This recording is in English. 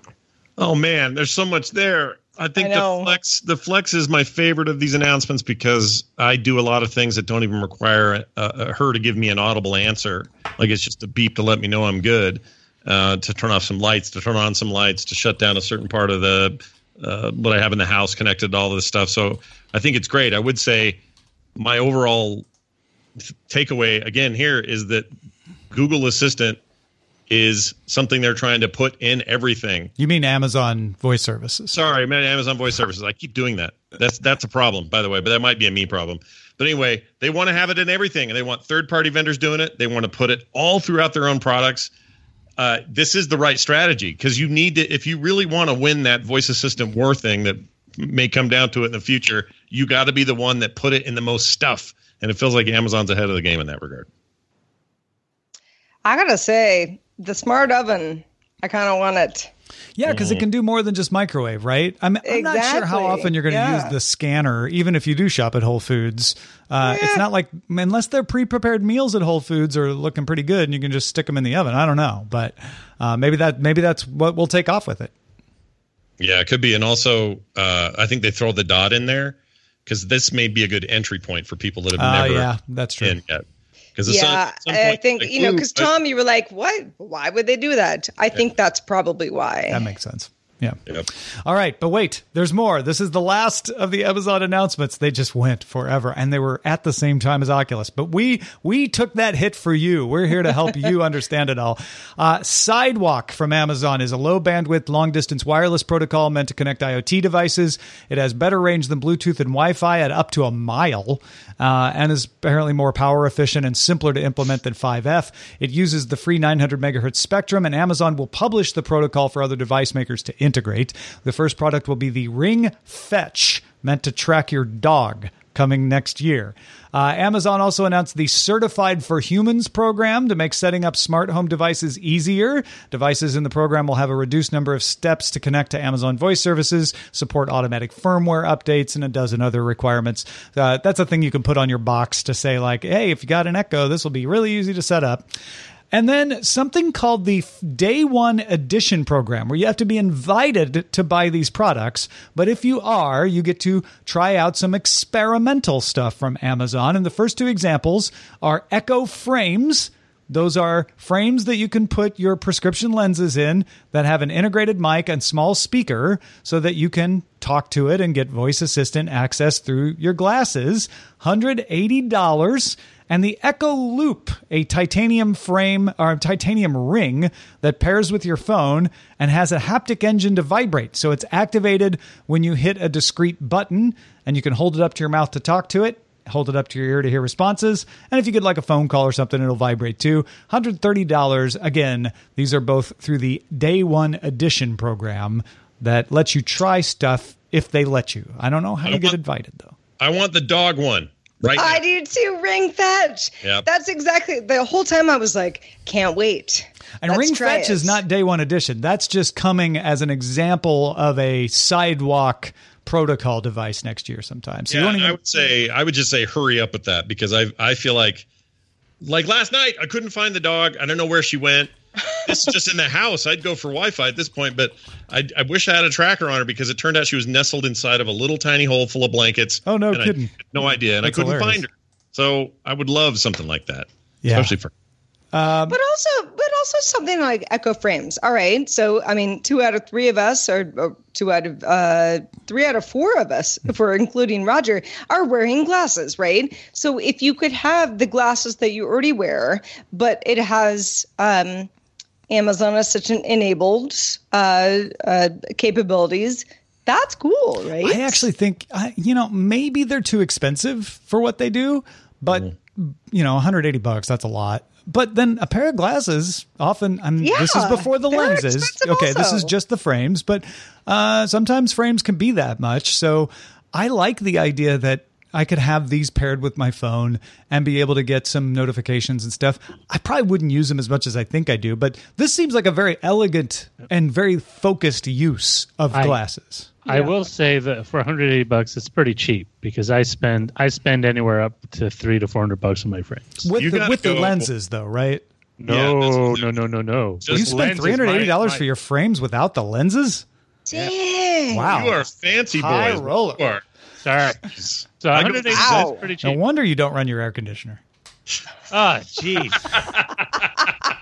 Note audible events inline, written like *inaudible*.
Oh man, there's so much there. I think I the flex the flex is my favorite of these announcements because I do a lot of things that don't even require uh, uh, her to give me an audible answer. Like it's just a beep to let me know I'm good. Uh, to turn off some lights, to turn on some lights, to shut down a certain part of the uh, what I have in the house connected to all this stuff. So I think it's great. I would say my overall takeaway again here is that Google Assistant is something they're trying to put in everything. You mean Amazon voice services? Sorry, I meant Amazon Voice Services. I keep doing that. That's that's a problem, by the way, but that might be a me problem. But anyway, they want to have it in everything, and they want third-party vendors doing it. They want to put it all throughout their own products. Uh, this is the right strategy because you need to, if you really want to win that voice assistant war thing that may come down to it in the future, you got to be the one that put it in the most stuff. And it feels like Amazon's ahead of the game in that regard. I gotta say, the smart oven, I kind of want it. Yeah, because it can do more than just microwave, right? I'm, I'm not sure how often you're going to Yeah. use the scanner, even if you do shop at Whole Foods. Uh, It's not like unless they're pre-prepared meals at Whole Foods are looking pretty good, and you can just stick them in the oven. I don't know, but uh, maybe that maybe that's what we'll take off with it. Yeah, it could be. And also, uh, I think they throw the dot in there because this may be a good entry point for people that have Uh, never yeah, that's true. yet. Because Yeah, I think you know, because Tom, you were like, "What? Why would they do that?" I think that's probably why. That makes sense. Yeah. Yep. All right, but wait, there's more. This is the last of the Amazon announcements. They just went forever and they were at the same time as Oculus. But we we took that hit for you. We're here to help *laughs* you understand it all. Uh, Sidewalk from Amazon is a low bandwidth, long distance wireless protocol meant to connect IoT devices. It has better range than Bluetooth and Wi-Fi at up to a mile, uh, and is apparently more power efficient and simpler to implement than 5F. It uses the free 900 megahertz spectrum, and Amazon will publish the protocol for other device makers to integrate. The first product will be the Ring Fetch, meant to track your dog. Coming next year. Uh, Amazon also announced the Certified for Humans program to make setting up smart home devices easier. Devices in the program will have a reduced number of steps to connect to Amazon voice services, support automatic firmware updates, and a dozen other requirements. Uh, that's a thing you can put on your box to say, like, hey, if you got an Echo, this will be really easy to set up. And then something called the Day One Edition program, where you have to be invited to buy these products. But if you are, you get to try out some experimental stuff from Amazon. And the first two examples are Echo Frames. Those are frames that you can put your prescription lenses in that have an integrated mic and small speaker so that you can talk to it and get voice assistant access through your glasses. $180 and the Echo Loop, a titanium frame or titanium ring that pairs with your phone and has a haptic engine to vibrate. So it's activated when you hit a discrete button and you can hold it up to your mouth to talk to it. Hold it up to your ear to hear responses. And if you get like a phone call or something, it'll vibrate too. $130. Again, these are both through the Day One Edition program that lets you try stuff if they let you. I don't know how you get invited though. I want the dog one right I now. do too. Ring fetch. Yep. That's exactly the whole time. I was like, "Can't wait." And Let's Ring Fetch it. is not day one edition. That's just coming as an example of a sidewalk protocol device next year sometime. So you yeah, won't even I would say I would just say hurry up with that because I I feel like like last night I couldn't find the dog. I don't know where she went. This is just in the house. I'd go for Wi-Fi at this point, but I, I wish I had a tracker on her because it turned out she was nestled inside of a little tiny hole full of blankets. Oh, no and I kidding. had no idea, and That's I couldn't hilarious. find her. So I would love something like that, Yeah. especially for Um, but also, but also something like Echo Frames. All right, so I mean, two out of three of us, or, or two out of uh, three out of four of us, *laughs* if we're including Roger, are wearing glasses, right? So if you could have the glasses that you already wear, but it has um, Amazon Assistant enabled uh, uh, capabilities. That's cool, right? I actually think, uh, you know, maybe they're too expensive for what they do, but, you know, 180 bucks, that's a lot. But then a pair of glasses, often, I mean, this is before the lenses. expensive Okay, this is just the frames, but uh, sometimes frames can be that much. So I like the idea that I could have these paired with my phone and be able to get some notifications and stuff. I probably wouldn't use them as much as I think I do, but this seems like a very elegant and very focused use of I- glasses. I will say that for 180 bucks, it's pretty cheap because I spend I spend anywhere up to three to 400 bucks on my frames. With You the, gotta with the lenses, though, right? No, Yeah, no, no, no, no. Just you spend three hundred eighty dollars for your frames without the lenses. Dang. Wow, You are fancy High boys. roller. You are. Sorry. So I 180 Wow. is pretty No wonder you don't run your air conditioner. Ah, *laughs* jeez.